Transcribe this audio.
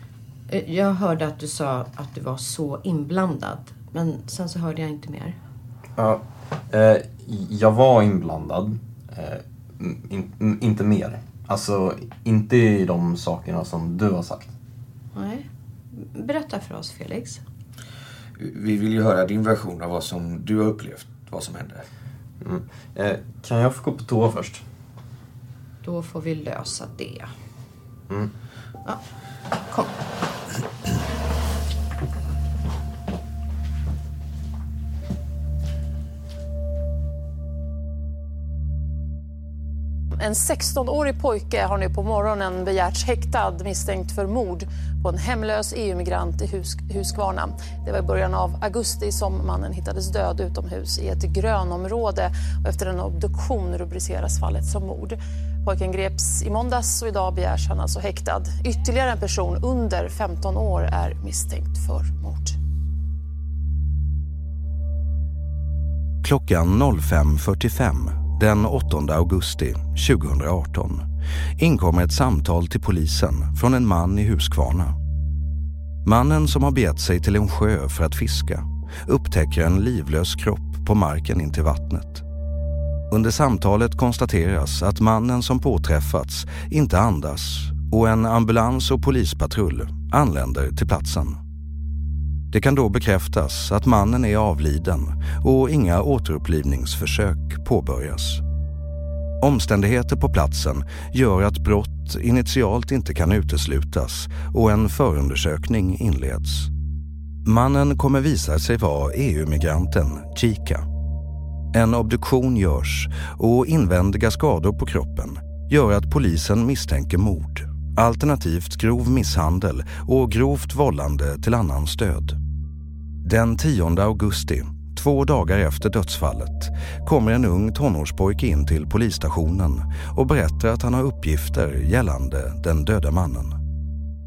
Eh, Jag hörde att du sa att du var så inblandad. Men sen så hörde jag inte mer. Ja, eh, jag var inblandad. Eh, in, in, inte mer. Alltså, inte i de sakerna som du har sagt. Nej. Berätta för oss, Felix. Vi vill ju höra din version av vad som du har upplevt, vad som hände. Mm. Eh, kan jag få gå på toa först? Då får vi lösa det. Mm. Ja, kom. En 16-årig pojke har nu på morgonen begärts häktad misstänkt för mord på en hemlös EU-migrant i Hus Huskvarna. Det var i början av augusti som mannen hittades död utomhus i ett grönområde och efter en obduktion rubriceras fallet som mord. Pojken greps i måndags och idag begärs han alltså häktad. Ytterligare en person under 15 år är misstänkt för mord. Klockan 05.45 den 8 augusti 2018 inkommer ett samtal till polisen från en man i Huskvarna. Mannen som har begett sig till en sjö för att fiska upptäcker en livlös kropp på marken intill vattnet. Under samtalet konstateras att mannen som påträffats inte andas och en ambulans och polispatrull anländer till platsen. Det kan då bekräftas att mannen är avliden och inga återupplivningsförsök påbörjas. Omständigheter på platsen gör att brott initialt inte kan uteslutas och en förundersökning inleds. Mannen kommer visa sig vara EU-migranten Chica. En obduktion görs och invändiga skador på kroppen gör att polisen misstänker mord alternativt grov misshandel och grovt vållande till annans död. Den 10 augusti, två dagar efter dödsfallet, kommer en ung tonårspojke in till polisstationen och berättar att han har uppgifter gällande den döda mannen.